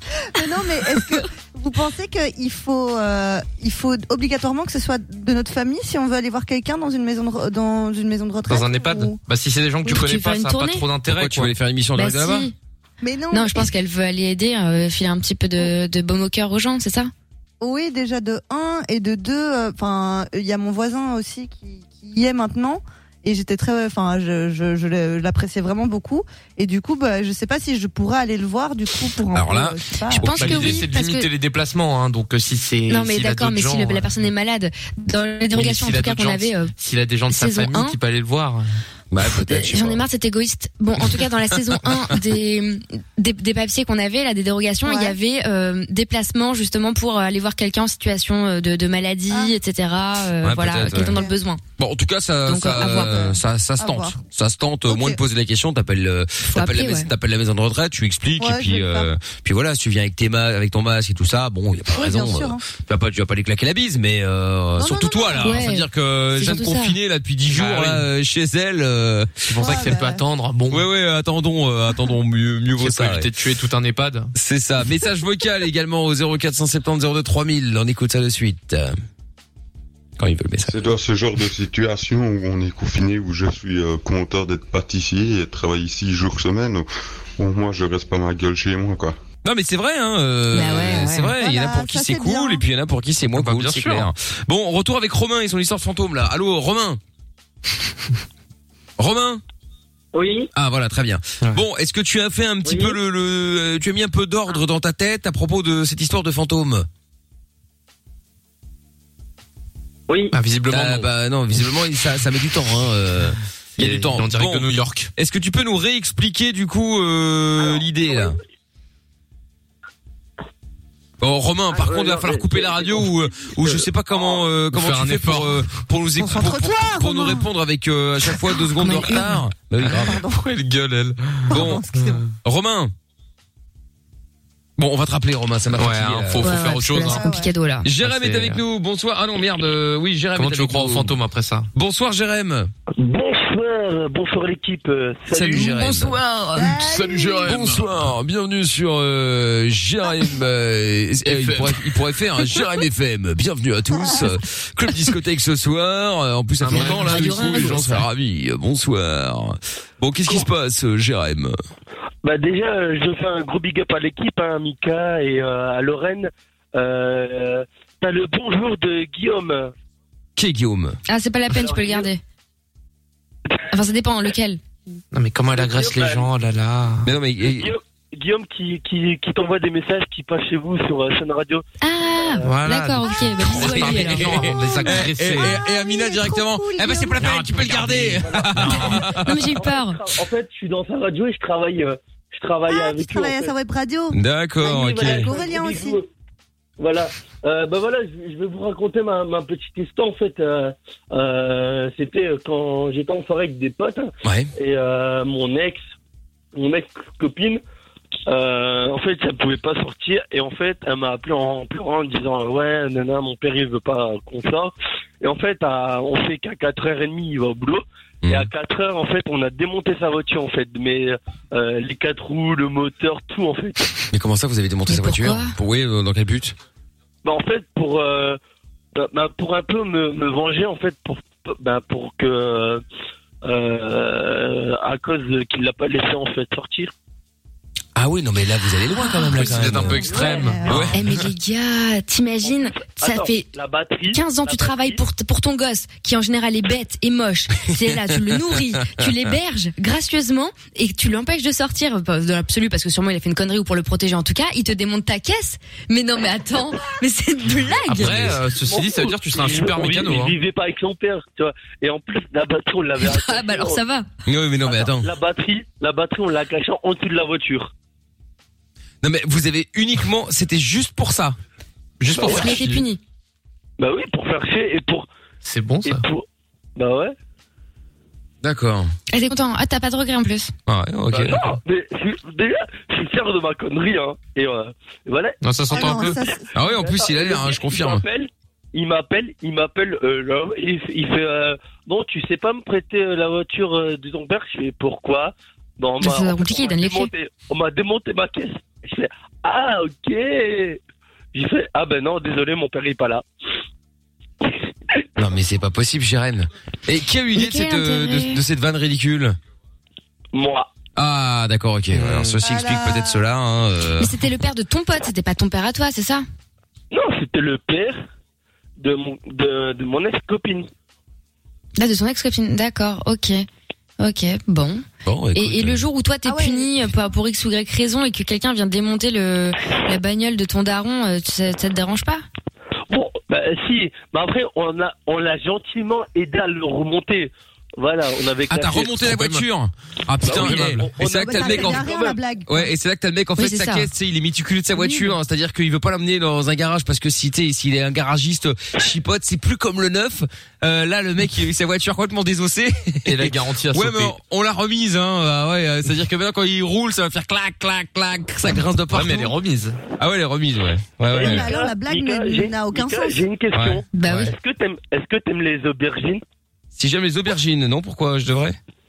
Mais non, mais est-ce que vous pensez qu'il faut, euh, il faut obligatoirement que ce soit de notre famille si on veut aller voir quelqu'un dans une maison de, re- dans une maison de retraite Dans un EHPad ou- Bah si c'est des gens que tu Oui, connais tu pas, fais une ça a pas tournée trop d'intérêt Pourquoi tu veux quoi. aller faire une émission de Bah radio là-bas si. Mais non. Non, je pense qu'elle veut aller aider, euh, filer un petit peu de, de baume au cœur aux gens, c'est ça Oui, déjà de 1 et de 2. Enfin, il y a mon voisin aussi qui, qui y est maintenant. Et j'étais très, enfin, je, je, je l'ai- je l'appréciais vraiment beaucoup. Et du coup, bah, je sais pas si je pourrais aller le voir, du coup, pour un Alors peu, là, je sais pas. je pense Bah, que l'idée, oui, c'est de parce que- limiter les déplacements, hein, donc euh, si c'est... Non, mais s'il a d'accord, d'autres mais si gens, le- la euh, personne est malade, dans les dérogations s'il en a tout cas d'autres qu'on gens, avait, euh, S'il a des gens de sa saison famille un. qui peuvent aller le voir. Bah, peut-être. je sais J'en pas. ai marre de cet égoïste. Bon, en tout cas, dans la saison 1 des, des, des papiers qu'on avait, là, des dérogations, il y Ouais. avait euh, déplacement justement pour aller voir quelqu'un en situation euh, de, de maladie, Ah. etc. euh, Ouais, voilà, peut-être, quelqu'un ouais. dans le besoin. Bon, en tout cas, ça, Donc, ça, à voir. ça, ça se À tente. voir. Ça se tente. Au Ok. moins de poser la question, t'appelles, euh, t'appelles la, appeler, mais- ouais. t'appelles la maison de retraite, tu expliques, Ouais, et je puis, vais euh, puis voilà, si tu viens avec tes ma- avec ton masque et tout ça, bon, y a pas de Oui, raison. bien sûr, euh, hein. Tu vas pas, tu vas pas les claquer la bise, mais euh, non, surtout non, toi là. non. Ouais. C'est-à-dire que C'est je viens de surtout ça. confiner là depuis 10 jours Ah, oui. là, euh, chez elle. euh, C'est pour ça que Ah, ça bah. peut attendre. Bon, Ouais, ouais, attendons, euh, attendons mieux, mieux vaut c'est ça. pas ouais. éviter de tuer tout un EHPAD. C'est ça. Message vocal également au 0470 02 3000. On écoute ça de suite. Euh, Quand il veut le message. C'est dans ce genre de situation où on est confiné, où je suis euh, content d'être pâtissier et de travailler six jours semaine, où, où moi je reste pas ma gueule chez moi quoi. Non mais c'est vrai hein, euh, Bah ouais, ouais. c'est vrai, il y en a Voilà, pour qui ça, c'est c'est cool bien. et puis il y en a pour qui c'est moins Bah, cool, bien c'est sûr. clair. Bon, retour avec Romain et son histoire de fantôme là. Allô Romain. Romain Oui, Ah voilà, très bien. Ouais. Bon, est-ce que tu as fait un petit Oui. Ah. peu le, le- euh, tu as mis un peu d'ordre dans ta tête à propos de cette histoire de fantôme oui. Ah, visiblement, Ah, non. bah non, visiblement il- ça ça met du temps hein. euh, Il y a est- du temps. est En direct Bon, de New York. Est-ce que tu peux nous réexpliquer du coup euh, Alors, l'idée là Bon Oh, Romain, par Ah, contre, il va ouais, falloir ouais, couper c'est- la radio ou, euh, ou je sais pas comment euh, comment faire tu un fais pour effort. euh, pour nous écouter, pour, Concentre-toi, pour- pour nous Romain. répondre avec euh, à chaque fois deux secondes de Comment il hurle. retard. Bah oui, grave. Ah, Pardon. Elle gueule, elle. Bon, Euh, excusez-moi. Romain. Bon, on va te rappeler Romain, ça m'a Ouais, fatigué, hein, là. faut, faut Ouais, Ah ouais, faire autre chose. parce que là, hein. C'est compliqué d'eau là. Jérém Ah, est c'est- avec nous. Bonsoir. Ah non, merde. euh, oui, Jérém Comment est tu veux avec croire aux nous. fantômes après ça Bonsoir Jérém. Bonsoir, bonsoir l'équipe. euh, Salut Salut. Jérém. Bonsoir. Ah, Salut, Jérém. Bonsoir, bienvenue sur euh, Jérém. euh, euh, il, FM. pourrait, il pourrait faire un Jérém FM. Bienvenue à tous. Euh, Club discothèque ce soir. Euh, En plus, à Ah, plein ouais, temps, là, du Radio coup, Rêve, les gens ça. seraient ravis. Euh, Bonsoir. Bon, qu'est-ce qui se passe, euh, Jérém Bah déjà, euh, je fais un gros big up à l'équipe, hein, à Mika et euh, à Lorraine. Euh, T'as le bonjour de Guillaume. Qui est Guillaume Ah, c'est pas la peine, tu peux le garder. Enfin, ça dépend lequel. Non, mais comment elle agresse les gens, oh là là. Mais non, mais eh, Guillaume, Guillaume qui, qui, qui t'envoie des messages qui passent chez vous sur euh, Sun Radio. Ah, Voilà. d'accord, ok. Bah, Ah, On bisous à lui, alors. maintenant, on les eh, eh, agresser. eh, eh, Amina il est directement. trop cool, eh ben, c'est pas la peine. Non, Tu peux le garder. Non, mais j'ai eu En peur. fait, en fait, je suis dans Sun Radio et je travaille, euh, je travaille Ah, avec tu eux. travailles en à fait. sa web radio. Ah, D'accord. Oui, Ok. voilà, je vous Aurélien fais des aussi. bisous. Voilà. Euh, bah voilà, je, je vais vous raconter ma, ma petite histoire en fait. Euh, euh, C'était euh, quand j'étais en forêt avec des potes Ouais. et euh, mon ex, mon ex copine, euh, en fait, elle pouvait pas sortir et en fait, elle m'a appelé en pleurant en disant euh, ouais, nana, mon père il veut pas qu'on sorte. Et en fait, à- on sait qu'à 4h30 il va au boulot. Mhm. Et à 4 heures, en fait, on a démonté sa voiture, en fait, mais euh, les quatre roues, le moteur, tout, en fait. Mais comment ça, vous avez démonté Mais sa voiture pourquoi Pour- Oui. euh, Dans quel but Bah, en fait, pour, euh, bah, bah, pour un peu me, me venger, en fait, pour, bah, pour que. euh, à cause de- qu'il l'a pas laissé, en fait, sortir. Ah oui, non, mais là, vous allez loin quand même. là, Oui, quand C'est peut-être même. un peu extrême. Ouais. Ouais. Eh, mais les gars, t'imagines, ça Attends, fait La batterie. 15 ans la tu travailles batterie. pour, t- pour ton gosse, qui en général est bête et moche. C'est là, tu le nourris, tu l'héberges gracieusement et tu l'empêches de sortir. Pas De l'absolu, parce que sûrement il a fait une connerie ou pour le protéger en tout cas, il te démonte ta caisse. Mais non, mais attends, mais c'est une blague. Après, euh, ceci dit, ça veut dire que tu seras un super Il- il- mécano. Il hein. vivait pas avec son père, tu vois. Et en plus, la batterie, on l'avait. ah bah Oh. alors ça va. Oui, mais non, mais attends. La batterie, la batterie, on l'a cachée en dessous de la voiture. Non, mais vous avez uniquement. C'était juste pour ça. Juste pour Mais faire t'es chier. puni. Bah oui, pour faire chier et pour. C'est bon Et ça. pour... Bah ouais. D'accord. Elle est contente. Ah, t'as pas de regret en plus. Ah, ok. Bah non, mais je suis- déjà, je suis fier de ma connerie, hein. Et euh, voilà. Non, ça s'entend Ah un non, peu. ça, c'est- Ah oui, en plus, il a l'air, hein, je confirme. Il m'appelle, il m'appelle, il m'appelle, euh, là, il, f- il fait, euh, non, tu sais pas me prêter euh, la voiture euh, de ton père Je fais, pourquoi Bon, on Ça, m'a- c'est compliqué, on m'a donne les démonté- On m'a démonté ma caisse. Je fais, ah, ok J'ai fait, ah ben non, désolé, mon père il est pas là. Non, mais c'est pas possible, Jérém. Et qui a eu l'idée de quel cette, euh, intérêt de, de cette vanne ridicule Moi. Ah, d'accord, ok. Alors, ceci Voilà. explique peut-être cela. Hein, euh. Mais c'était le père de ton pote, c'était pas ton père à toi, c'est ça Non, c'était le père de mon, de, de mon ex-copine. Là, Ah, de son ex-copine. D'accord, ok. Ok, bon. Bah, Bon, écoute, Et, et le jour où toi t'es Ah ouais. puni euh, pour, pour X ou Y raison et que quelqu'un vient démonter le, la bagnole de ton daron, euh, ça, ça te dérange pas Bah, Bon, bah si, mais après, on a, on l'a gentiment aidé à le remonter. Voilà, on avait. Ah, t'as claqué- remonté la voiture Ah putain, Bah oui, il est- on- et on c'est là que a- t'as le mec en Ça sert à rien, la blague. Ouais, et c'est là que t'as le mec en Oui, fait c'est sa ça. caisse, tu sais, il est méticuleux de sa voiture, hein, c'est-à-dire qu'il veut pas l'emmener dans un garage parce que si t'es s'il est un garagiste euh, chipote, c'est plus comme le neuf. Euh, là le mec il a eu sa voiture complètement désossée Et la garantie à Ouais, sauter. mais on l'a remise hein. bah ouais, euh, c'est-à-dire que maintenant quand il roule, ça va faire clac clac clac, ça grince de partout. mais elle est remise. Ah ouais, elle est remise, ouais. Ouais ouais. Oui, Ah, mais alors la blague Mika, ne- j'ai- n'a aucun Mika, sens. J'ai une question. Ouais. Bah oui. Ouais. Ah Est-ce que t'aimes, est-ce que t'aimes les aubergines Si j'aime les aubergines, non pourquoi je devrais